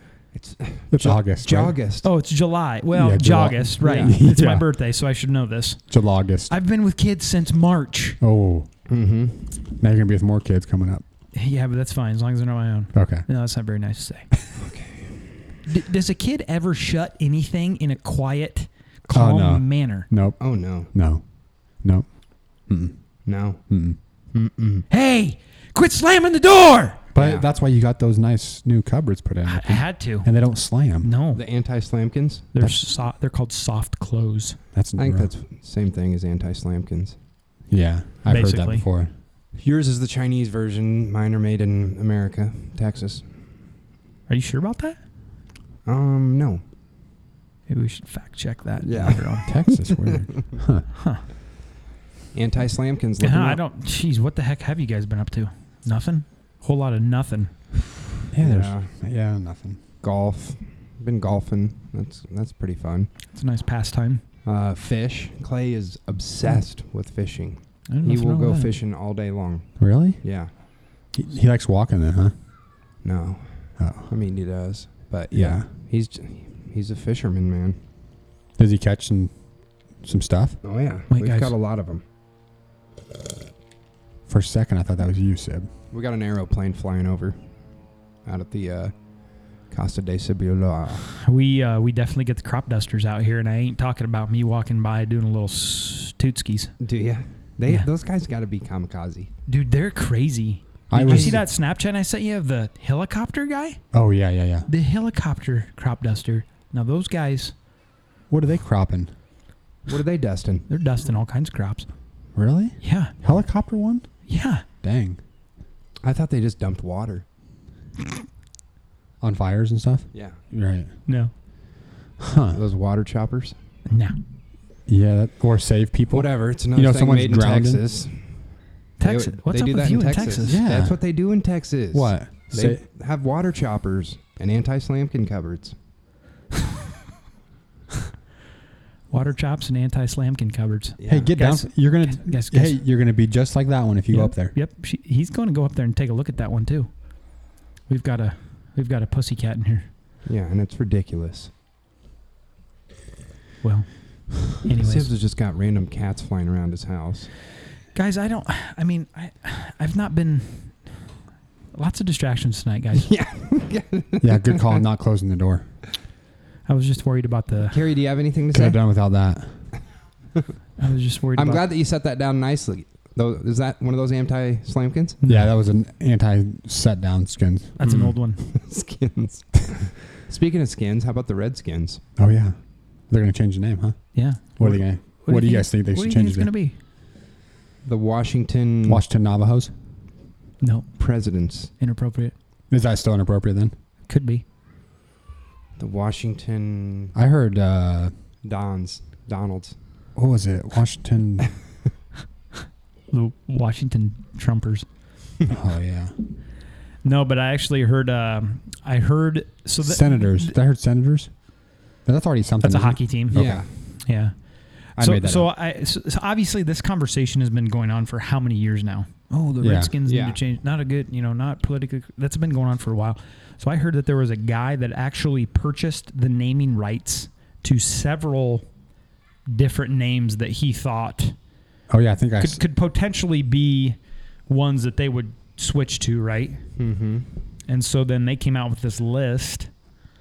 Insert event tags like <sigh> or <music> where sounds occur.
It's It's August. right? August. Oh, it's July. Well, Yeah, July. August, <laughs> right? Yeah. It's my Yeah. birthday, so I should know this. Till August. I've been with kids since March. oh, Mm-hmm. now you're gonna be with more kids coming up. Yeah, but that's fine as long as they're not my own. Okay. No, that's not very nice <laughs> to say. D- does a kid ever shut anything in a quiet, calm Uh, no. manner? Nope. Oh no, No. Nope. Mm. no. Hmm. Mm. Mm-mm. Hey, quit slamming the door! But Yeah. that's why you got those nice new cupboards put in, I <sighs> had to. and they don't slam. No, The anti-slamkins. they're so- they're called soft close. That's I think rough. that's same thing as anti-slamkins. yeah. I've heard that Basically. before. Yours is the Chinese version. Mine are made in America, Texas. Are you sure about that? Um, no. Maybe we should fact check that. Yeah. later on. Texas, weird. huh. <laughs> Anti-slamkins. Look Yeah, 'em I up. don't. Jeez, what the heck have you guys been up to? Nothing. Whole lot of nothing. Yeah, Yeah. there's yeah, nothing. golf. Been golfing. That's that's pretty fun. It's a nice pastime. Uh, fish. Clay is obsessed with fishing. Hmm. I don't know He if you will know go that. fishing all day long. Really? Yeah. He, he likes walking then, huh? No. Oh. I mean, he does. But yeah, Yeah. he's j- he's a fisherman, man. Does he catch some some stuff? Oh yeah. Wait, We've guys. got a lot of them. For a second, I thought that was you, Sib. We got an aeroplane flying over out at the uh, Costa de Cibola. We uh, we definitely get the crop dusters out here, and I ain't talking about me walking by doing a little s- tootskis. Do you? They Yeah. those guys got to be kamikaze. Dude, they're crazy. I Did you was- see that Snapchat I sent you of the helicopter guy? Oh yeah, yeah, yeah. The helicopter crop duster. Now those guys, What are they cropping? What are they, Dustin? they're dusting all kinds of crops. Really? Yeah, Helicopter one? yeah. Dang. I thought they just dumped water. On fires and stuff? Yeah, Right. No, Huh. those water choppers. no. Yeah, that, or save people. Whatever. It's another You know, thing someone's made in drowning. Texas. Texas. They, What's they up do with that you in in Texas? Texas? Yeah. That's what they do in Texas. What? They Sa- have water choppers and anti-slamkin cupboards. Water chops and anti-slamkin cupboards. Hey, get Guys- down. You're gonna. guys- guys- Hey, you're gonna be just like that one if you go up there. Yep, she, he's going to go up there and take a look at that one too. We've got a we've got a pussy cat in here. Yeah, and it's ridiculous. <sighs> Well, Sibs anyways, has just got random cats flying around his <laughs> house. guys, I don't. I mean, I I've not been lots of distractions tonight, guys. yeah, good call. Not closing the <laughs> door. I was just worried about the. <laughs> Carrie, do you have anything to Could say? have done without that. I was just worried. I'm about glad that you set that down nicely. Though, is that one of those anti-slamkins Yeah, that Hmm. was an anti-set down skins. Hmm. That's an Mm. old one. <laughs> <laughs> skins? Speaking of skins, how about the Redskins? Oh yeah, they're gonna change the name, huh? Yeah. What, are they gonna? What, do you guys think they what should do you change think it it's to? gonna be? The Washington Washington Navajos. No, Presidents. inappropriate. Is that still inappropriate then? Could be. The Washington I heard. uh Dons. Donalds. What was it? <laughs> Washington. The Washington Trumpers. oh yeah. No, but I actually heard. Um, I heard. So that, senators. Did I heard senators. That's already something. That's a isn't it? hockey team. Yeah. Yeah. I so, made that so I so, so obviously this conversation has been going on for how many years now? Oh, the Yeah. Redskins Yeah. need to change. Not a good, you know, not political. That's been going on for a while. So I heard that there was a guy that actually purchased the naming rights to several different names that he thought Oh yeah, I think I. s- could, could potentially be ones that they would switch to, right? Mm-hmm. And so then they came out with this list